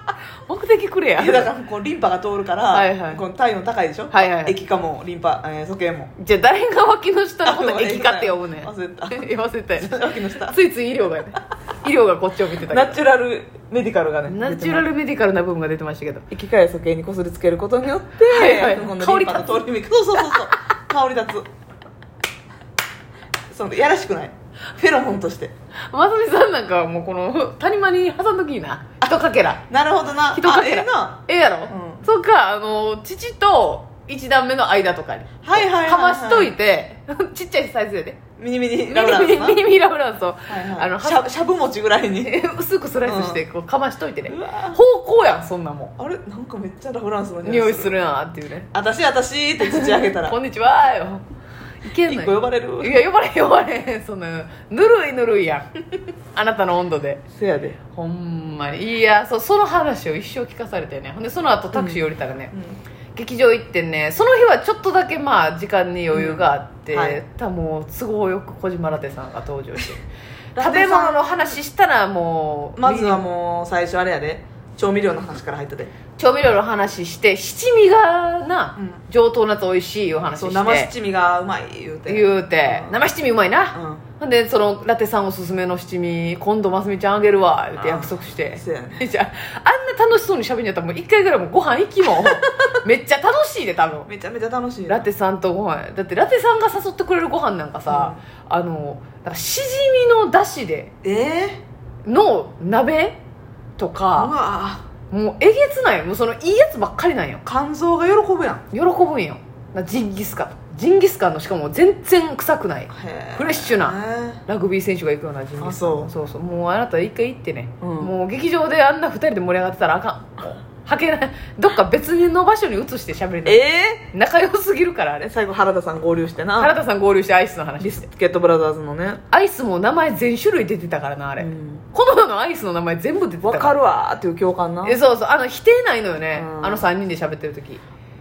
目的くれやいやだからこうリンパが通るから、はいはいこの体温高いでしょ、はいはいはい液化もリンパ、えー、鼠径もじゃあ誰が脇の下のこあとごめん液化って呼ぶねん 忘れたえ忘れたよね脇の下 ついつい医療がね医療がこっちを見てたけどナチュラルメディカルがねナチュラルメディカルな部分が出てましたけど生き返す毛にこすりつけることによってはいはいこの香りリンパの立つ通り道そうそうそうそう香り立つそのやらしくないフェロモンとしてまさみさんなんかはもうこの谷間に挟んどきいいな一かけらなるほどな一かあけええらなええやろ、うそっかあの父と一段目の間とかにはいはいはいはいかましといて ちっちゃいサイズやでミニミニミラブランスなニミニミニラブランスを、はいはいあのしゃしゃぶ餅ぐらいに 薄くスライスしてこうかましといてねうわ方向やんそんなもあれなんかめっちゃラフランスのん匂いするるなっていうね私私って土あげ「たらこんにちは」よいけんの一個呼ばれるいや呼ばれへん呼ばれへんそのぬるいぬるいやんあなたの温度でせやで、ほんまにいやそうその話を一生聞かされてねほんでその後タクシー降りたらね、劇場行ってねその日はちょっとだけまあ時間に余裕があって、うんはいただもう都合よく小島ラテさんが登場してラテさん食べ物の話したらもうまずはもう最初あれやで調味料の話から入ったで調味料の話して七味がな、うん上等なやつ美味しいいう話そうし生て七味がうまい言うて言うて、うん生七味うまいな、うんほんでそのラテさんおすすめの七味今度ますみちゃんあげるわ言って約束して そうやねじゃああんな楽しそうに喋んやったらもう一回ぐらいもうご飯行きもん めっちゃ楽しいで多分めちゃめちゃ楽しいラテさんとご飯だってラテさんが誘ってくれるご飯なんかさ、あのなんかしじみのだしでええの鍋とー、うかわぁもうえげつないもうそのいいやつばっかりなんよ肝臓が喜ぶやん喜ぶんよなジンギスカンジンギスカンのしかも全然臭くないへフレッシュななラグビー選手が行くようなジンギスカンあそうそうそうもうあなた一回行ってね、うんもう劇場であんな二人で盛り上がってたらあかんはけないどっか別の場所に移して喋れないえ仲良すぎるからあえれ最後原田さん合流してな原田さん合流してアイスの話ビしてスケットブラザーズのねアイスも名前全種類出てたからなああれ、うんこの世のアイスの名前全部出てたわかるわーっていう共感なえそうそうあの否定ないのよね、うんあの3人で喋ってる時